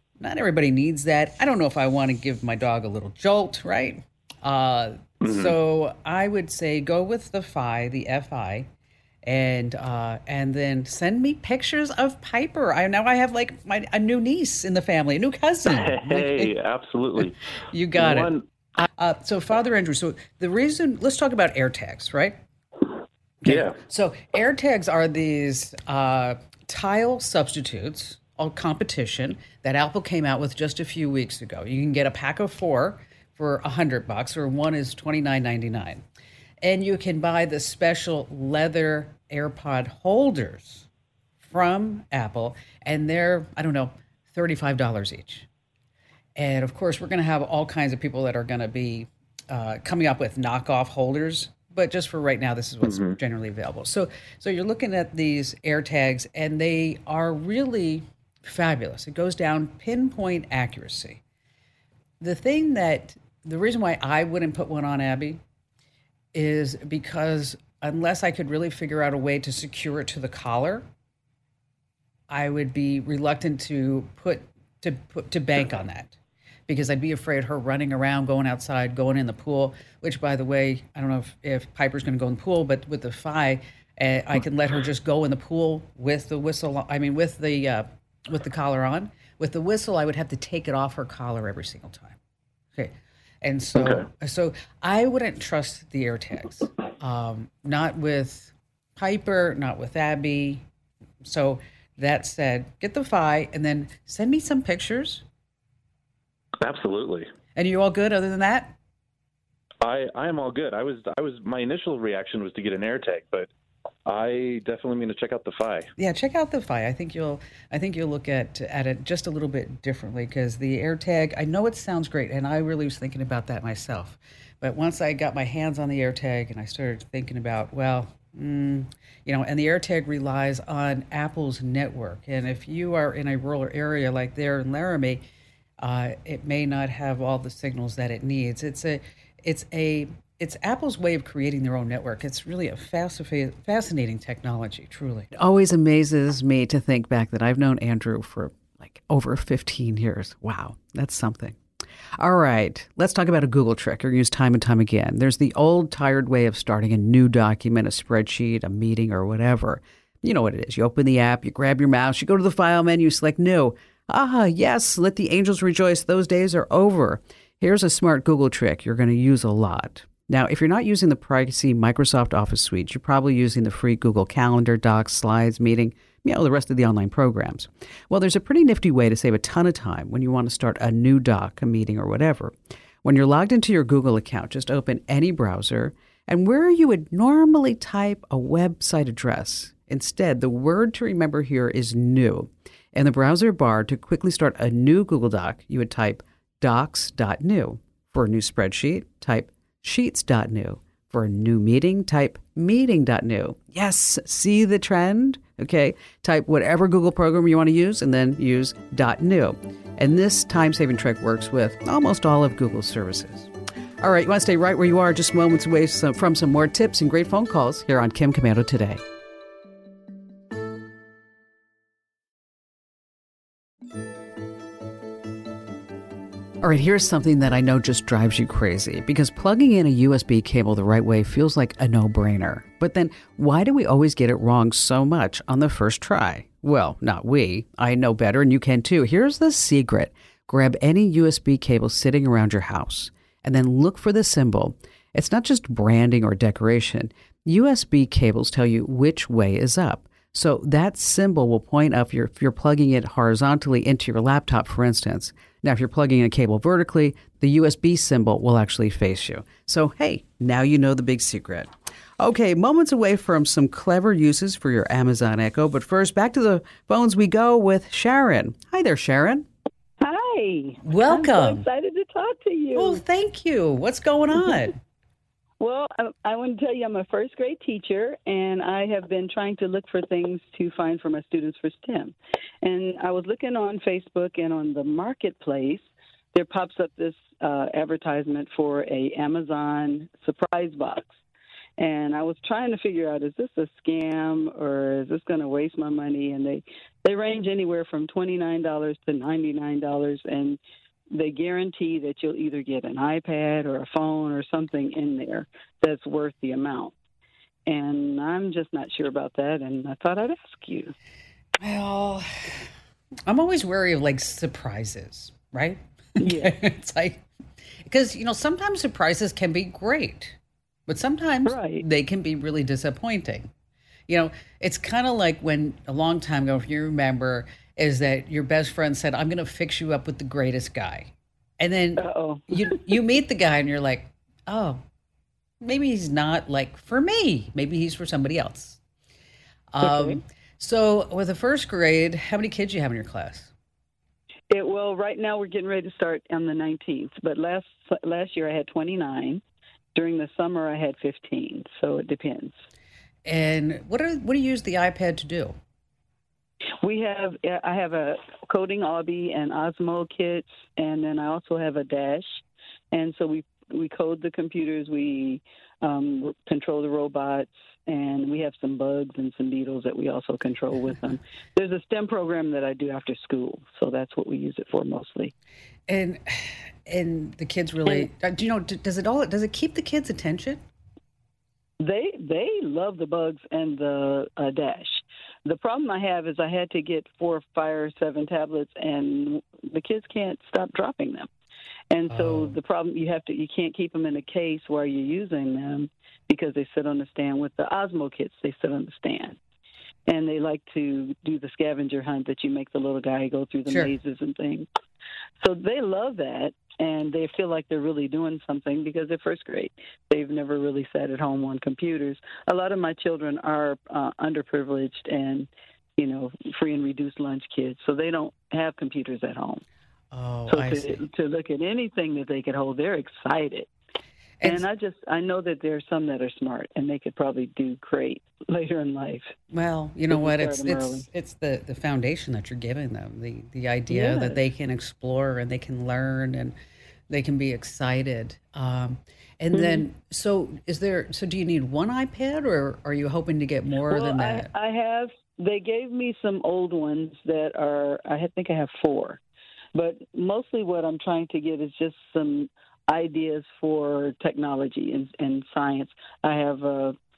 not everybody needs that. I don't know if I want to give my dog a little jolt, right? Uh, So I would say go with the FI, the Fi, and uh, and then send me pictures of Piper. I now I have like my a new niece in the family, a new cousin. Hey, absolutely. you got it. One, Uh, so Father Andrew, so the reason let's talk about air tags, right? Yeah. So air tags are these uh, tile substitutes, all competition that Apple came out with just a few weeks ago. You can get a pack of four for a hundred bucks, or one is twenty nine ninety nine, and you can buy the special leather AirPod holders from Apple, and they're I don't know thirty five dollars each. And of course, we're going to have all kinds of people that are going to be uh, coming up with knockoff holders. But just for right now, this is what's mm-hmm. generally available. So, so you're looking at these air tags, and they are really fabulous. It goes down pinpoint accuracy. The thing that the reason why I wouldn't put one on Abby is because unless I could really figure out a way to secure it to the collar, I would be reluctant to put to put to bank on that because I'd be afraid her running around, going outside, going in the pool. Which, by the way, I don't know if, if Piper's going to go in the pool, but with the Fi, uh, I can let her just go in the pool with the whistle. I mean, with the uh, with the collar on. With the whistle, I would have to take it off her collar every single time. Okay, and so Okay. so I wouldn't trust the air tags. Um, not with Piper, not with Abby. So that said, get the Fi and then send me some pictures. Absolutely. And you all good other than that? I I am all good. I was I was my initial reaction was to get an AirTag, but I definitely mean to check out the Fi. Yeah, check out the Fi. I think you'll I think you'll look at at it just a little bit differently because the AirTag. I know it sounds great, and I really was thinking about that myself. But once I got my hands on the AirTag and I started thinking about, well, mm, you know, and the AirTag relies on Apple's network, and if you are in a rural area like there in Laramie, uh, it may not have all the signals that it needs. It's a it's a it's Apple's way of creating their own network. It's really a fascinating technology, truly. It always amazes me to think back that I've known Andrew for like over 15 years. Wow, that's something. All right, let's talk about a Google trick you're used time and time again. There's the old, tired way of starting a new document, a spreadsheet, a meeting, or whatever. You know what it is. You open the app, you grab your mouse, you go to the file menu, select new. Ah, yes, let the angels rejoice. Those days are over. Here's a smart Google trick you're going to use a lot. Now, if you're not using the pricey Microsoft Office suite, you're probably using the free Google Calendar, Docs, Slides, Meeting, you know, the rest of the online programs. Well, there's a pretty nifty way to save a ton of time when you want to start a new doc, a meeting, or whatever. When you're logged into your Google account, just open any browser, and where you would normally type a website address, instead, the word to remember here is new. In the browser bar, to quickly start a new Google Doc, you would type docs.new. For a new spreadsheet, type sheets.new. For a new meeting, type meeting.new. Yes, see the trend? Okay, type whatever Google program you want to use and then use .new. And this time-saving trick works with almost all of Google's services. All right, you want to stay right where you are, just moments away from some more tips and great phone calls here on Kim Komando Today. All right, here's something that I know just drives you crazy because plugging in a USB cable the right way feels like a no brainer. But then, why do we always get it wrong so much on the first try? Well, not we. I know better, and you can too. Here's the secret grab any USB cable sitting around your house and then look for the symbol. It's not just branding or decoration, USB cables tell you which way is up. So that symbol will point up your, if you're plugging it horizontally into your laptop, for instance. Now, if you're plugging a cable vertically, the USB symbol will actually face you. So, hey, now you know the big secret. Okay, moments away from some clever uses for your Amazon Echo, but first, back to the phones we go with Sharon. Hi there, Sharon. Hi. Welcome. I'm so excited to talk to you. Oh, thank you. What's going on? Well, I, I, want to tell you, I'm a first grade teacher, and I have been trying to look for things to find for my students for STEM. And I was looking on Facebook and on the marketplace. There pops up this uh, advertisement for a Amazon surprise box, and I was trying to figure out is this a scam or is this going to waste my money? And they they range anywhere from twenty nine dollars to ninety nine dollars, and they guarantee that you'll either get an iPad or a phone or something in there that's worth the amount. And I'm just not sure about that, and I thought I'd ask you. Well, I'm always wary of like surprises, right? Yeah. it's like, because, you know, sometimes surprises can be great, but sometimes right. they can be really disappointing. You know, it's kind of like when a long time ago, if you remember, is that your best friend said, "I'm going to fix you up with the greatest guy," and then you you meet the guy and you're like, "Oh, maybe he's not like for me. Maybe he's for somebody else." Um, okay. So, with the first grade, how many kids do you have in your class? It, well, right now we're getting ready to start on the 19th, but last last year I had 29. During the summer I had 15, so it depends. And what are what do you use the iPad to do? We have I have a coding Obby and Osmo kits, and then I also have a Dash, and so we we code the computers, we um, control the robots, and we have some bugs and some beetles that we also control with them. There's a STEM program that I do after school, so that's what we use it for mostly. And and the kids really and, uh, do you know does it all does it keep the kids' attention? They they love the bugs and the uh, dash. The problem I have is I had to get four Fire Seven tablets, and the kids can't stop dropping them. And so oh. the problem you have to you can't keep them in a case while you're using them because they sit on the stand with the Osmo kits. They sit on the stand, and they like to do the scavenger hunt that you make the little guy go through the sure. mazes and things. So they love that. And they feel like they're really doing something because they're first grade. They've never really sat at home on computers. A lot of my children are uh, underprivileged and you know free and reduced lunch kids, so they don't have computers at home. Oh, so I to, see. to look at anything that they could hold, they're excited. And, And- I just I know that there are some that are smart and they could probably do great later in life. Well, you know what? It's it's early. it's the the foundation that you're giving them. The the idea Yes. that they can explore and they can learn and they can be excited. Um, and Mm-hmm. then, so is there? So do you need one iPad, or are you hoping to get more well, than that? I, I have. They gave me some old ones that are. I think I have four, but mostly what I'm trying to get is just some ideas for technology and, and science. I have a.